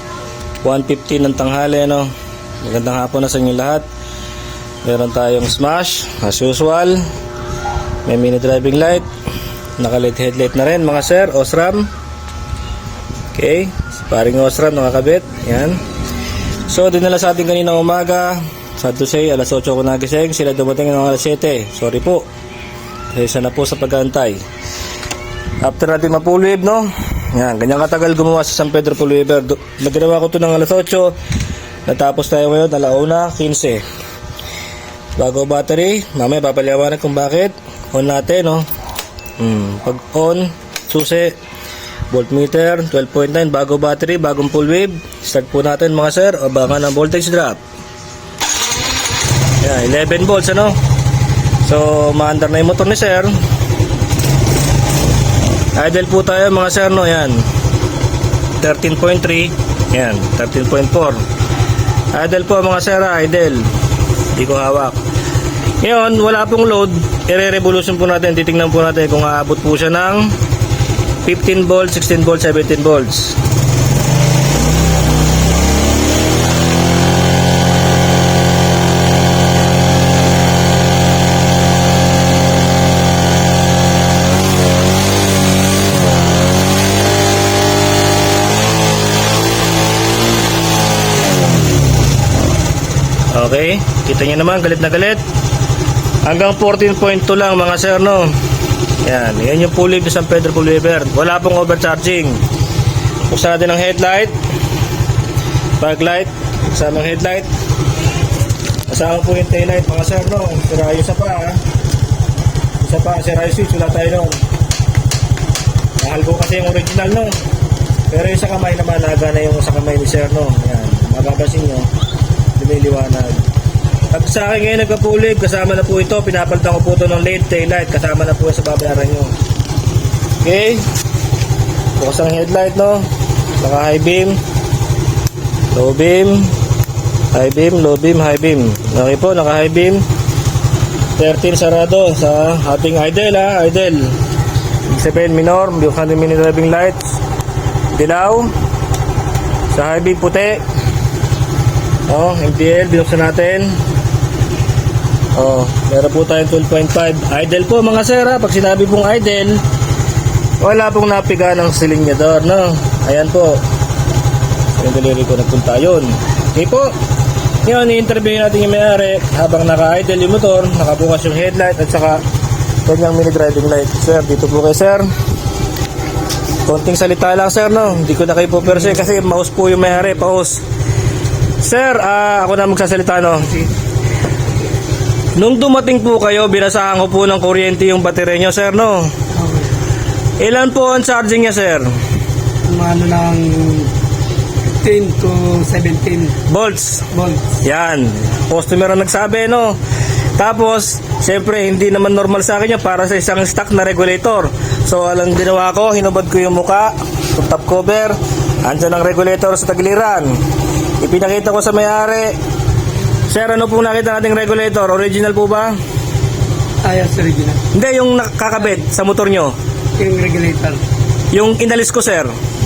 1.15 ng tanghali, ano? Magandang hapon na sa inyo lahat. Meron tayong smash, as usual. May mini driving light. Naka-LED headlight na rin, mga sir. Osram. Okay. Paring Osram, nakakabit. Yan. So, dinala sa atin kanina umaga. Sad to say, alas 8 ko nagising. Sila dumating ng alas 7. Sorry po. Isa na po sa pag-aantay. After natin mapulwib, no? Yan, ganyan katagal gumawa sa San Pedro Pulwiber. Do- Naginawa ko to ng alas 8. Natapos tayo ngayon, alauna, 15. Bago battery, mamaya papaliwanag kung bakit. On natin, no? Hmm, pag on, susi, voltmeter, 12.9, bago battery, bagong full wave. Start po natin mga sir, o baka ng voltage drop. Yan, 11 volts, ano? So, maandar na yung motor ni sir. Idle po tayo mga sir, no? Yan. 13.3. Yan, 13.4. Idle po mga sir, idle. Hindi ko hawak. Ngayon, wala pong load. I-revolution po natin. Titingnan po natin kung aabot po siya ng 15 volts, 16 volts, 17 volts. Okay, kita niyo naman, galit na galit. Hanggang 14.2 lang mga sir, no? Yan, yan yung pulley ni San Pedro Pulweber. Wala pong overcharging. Buksan natin ang headlight. Fog light. Kasama ang headlight. Kasama po yung taillight mga sir, no? Sira yung isa pa, ha? Isa pa, sira yung switch. Wala tayo nun. Mahal po kasi yung original, no? Pero yung sa kamay naman, naga na yung sa kamay ni sir, no? Yan, mababasin nyo lumiliwanag. Pag sa akin ngayon nagka-pulib, kasama na po ito, pinapalitan ko po ito ng late taillight, kasama na po sa babayaran nyo. Okay? Bukas ang headlight, no? Naka high beam, low beam, high beam, low beam, high beam. Okay po, naka high beam. 13 sarado sa ating idle, ha? Idle. Ibig sabihin, minor, buksan yung mini driving lights. Dilaw. Sa high beam, puti. Oh, MTL, binuksan natin. Oh, meron po tayong 12.5. Idle po mga sir ha. Pag sinabi pong idle, wala pong napiga ng silinyador, no? Ayan po. Yung delivery ko nagpunta yun. Okay po. Ngayon, i-interview natin yung may-ari habang naka-idle yung motor, nakabukas yung headlight at saka kanyang mini driving light. Sir, dito po kay sir. Konting salita lang sir, no? Hindi ko na kayo po perse kasi mouse po yung may-ari, pause. Sir, ah, ako na magsasalita no. Nung dumating po kayo, binasahan ko po ng kuryente yung baterya nyo, sir, no? Ilan po ang charging niya, sir? Umano ng 10 to 17 Volts. volts. Yan. Customer ang nagsabi, no? Tapos, siyempre, hindi naman normal sa akin yan para sa isang stock na regulator. So, alang ginawa ko, hinubad ko yung muka, top cover, andyan ang regulator sa tagiliran. Ipinakita ko sa may-ari. Sir, ano po nakita nating regulator? Original po ba? Ayos original. Hindi, yung nakakabit sa motor nyo. Yung regulator. Yung inalis ko, sir.